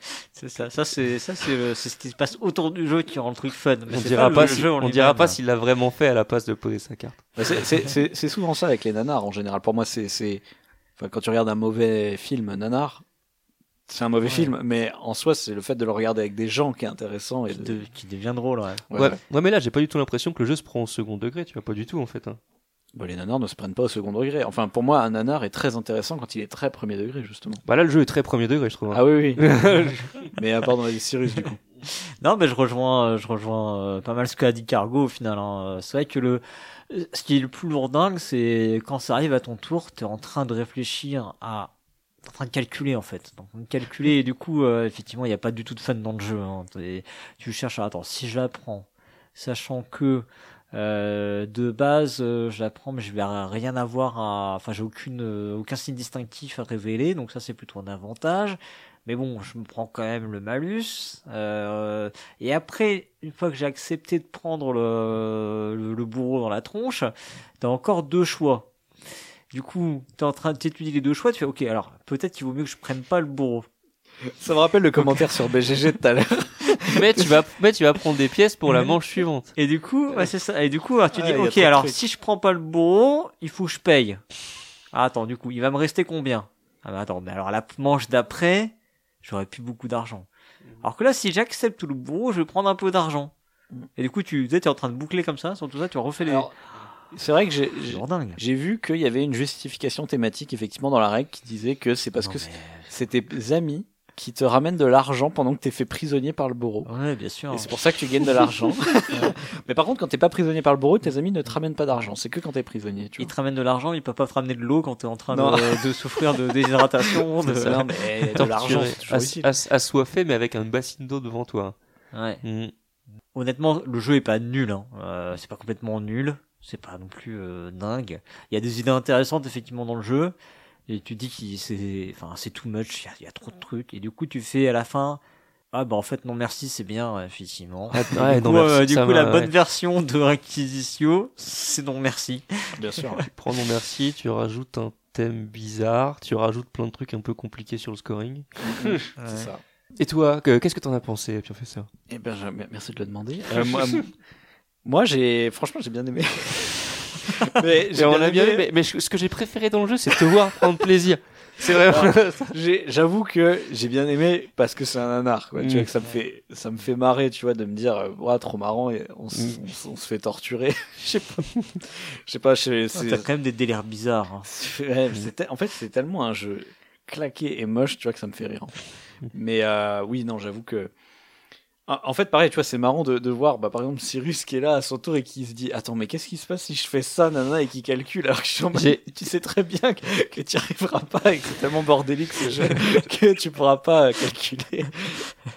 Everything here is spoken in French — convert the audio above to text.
C'est ça. Ça c'est ça c'est euh, c'est ce qui se passe autour du jeu qui rend le truc fun. Mais on c'est dira le pas, si, jeu en on lui-même. dira pas s'il l'a vraiment fait à la place de poser sa carte. Bah, c'est- c'est- C'est c'est souvent ça avec les nanars en général. Pour moi, c'est- c'est. Enfin, quand tu regardes un mauvais film nanar, c'est un mauvais Ouais. film, mais en soi, c'est le fait de le regarder avec des gens qui est intéressant. Et hein, Qui, de- de- qui devient drôle. Ouais. Ouais, Ouais. ouais. Ouais, mais là, j'ai pas du tout l'impression que le jeu se prend au second degré. Tu vois, pas du tout en fait. hein. Bah, les nanars ne se prennent pas au second degré. Enfin, pour moi, un nanar est très intéressant quand il est très premier degré, justement. Bah là, le jeu est très premier degré, je trouve. hein. Ah oui, oui. mais à part dans les Cyrus, du coup. Non, mais je rejoins, euh, je rejoins euh, pas mal ce qu'a dit Cargo au final. hein. Euh, C'est vrai que le, euh, ce qui est le plus lourdingue, c'est quand ça arrive à ton tour, t'es en train de réfléchir à, t'es en train de calculer en fait. Donc de calculer et du coup, euh, effectivement, il n'y a pas du tout de fun dans le jeu. hein. T'es- Tu cherches, à attends, si je la prends, sachant que euh, de base, euh, je la prends, mais je vais rien avoir à, enfin, j'ai aucune, euh, aucun signe distinctif à révéler, donc ça c'est plutôt un avantage. Mais bon, je me prends quand même le malus. Euh, et après, une fois que j'ai accepté de prendre le, le, le bourreau dans la tronche, t'as encore deux choix. Du coup, t'es en train d'étudier les deux choix, tu fais, ok, alors peut-être qu'il vaut mieux que je prenne pas le bourreau. Ça me rappelle le commentaire sur BGG de tout à l'heure. mais tu vas, mais tu vas prendre des pièces pour la manche suivante. Et du coup, ouais, c'est ça. Et du coup, alors, tu Ouais, dis, il y a ok, trop de alors trucs. si je prends pas le bourreau, il faut que je paye. Ah, attends, du coup, il va me rester combien Ah, bah attends, mais alors la manche d'après, j'aurais plus beaucoup d'argent. Mmh. Alors que là, si j'accepte tout le bourreau, je vais prendre un peu d'argent. Et du coup, tu es en train de boucler comme ça, sur tout ça, tu refais les. Alors, C'est vrai que j'ai- C'est j'ai dingue. J'ai vu qu'il y avait une justification thématique effectivement dans la règle qui disait que c'est parce que c'était amis qui te ramène de l'argent pendant que t'es fait prisonnier par le bourreau. Ouais, bien sûr. Et c'est pour ça que tu gagnes de l'argent. Mais par contre, quand t'es pas prisonnier par le bourreau, tes amis ne te ramènent pas d'argent. C'est que quand t'es prisonnier. Tu Ils vois. te ramènent de l'argent, ils peuvent pas te ramener de l'eau quand t'es en train Non. de, de souffrir de déshydratation. de... C'est ça, mais eh, de Torturé, l'argent, c'est toujours ass- utile. ass- assoiffé, mais avec un bassine d'eau devant toi. Ouais. Mm. Honnêtement, le jeu est pas nul. Hein. Euh, c'est pas complètement nul. C'est pas non plus euh, dingue. Il y a des idées intéressantes effectivement dans le jeu. Et tu dis que c'est, enfin, c'est too much. Il y a- il y, a trop de trucs. Et du coup, tu fais à la fin. Ah bah en fait non merci c'est bien ouais, effectivement. Ah, ouais, du non, coup, merci, euh, du ça coup, m'a- la bonne ouais. version de Inquisitio c'est non merci. Bien sûr. Tu prends non merci, tu rajoutes un thème bizarre, tu rajoutes plein de trucs un peu compliqués sur le scoring. Mm, C'est ça. Et toi, que- qu'est-ce que t'en as pensé, professeur Eh ben, je- merci de le demander. Euh, moi, moi, j'ai franchement, j'ai bien aimé. mais j'ai on bien a bien aimé. vu, mais, mais je- ce que j'ai préféré dans le jeu, c'est te voir prendre plaisir. C'est vraiment. J'ai- J'avoue que j'ai bien aimé parce que c'est un nanar. Quoi. Mm. Tu vois que ça me fait, ça me fait marrer, tu vois, de me dire, euh, Ouah, trop marrant, et on, s- Mm. on s- on se fait torturer. Je sais pas. Je sais pas. je- Ah, c'est- T'as quand même des délires bizarres. hein. c'est- ouais, c'est te- en fait, c'est tellement un jeu claqué et moche, tu vois, que ça me fait rire. Mais euh, oui, non, j'avoue que. En en fait, pareil, tu vois, c'est marrant de, de voir, bah, par exemple, Cyrus qui est là à son tour et qui se dit Attends, mais qu'est-ce qui se passe si je fais ça, nana, et qui calcule alors que je suis en mode, J'ai- Tu sais très bien que, que tu n'y arriveras pas et que c'est tellement bordélique ce jeu que tu pourras pas euh, calculer.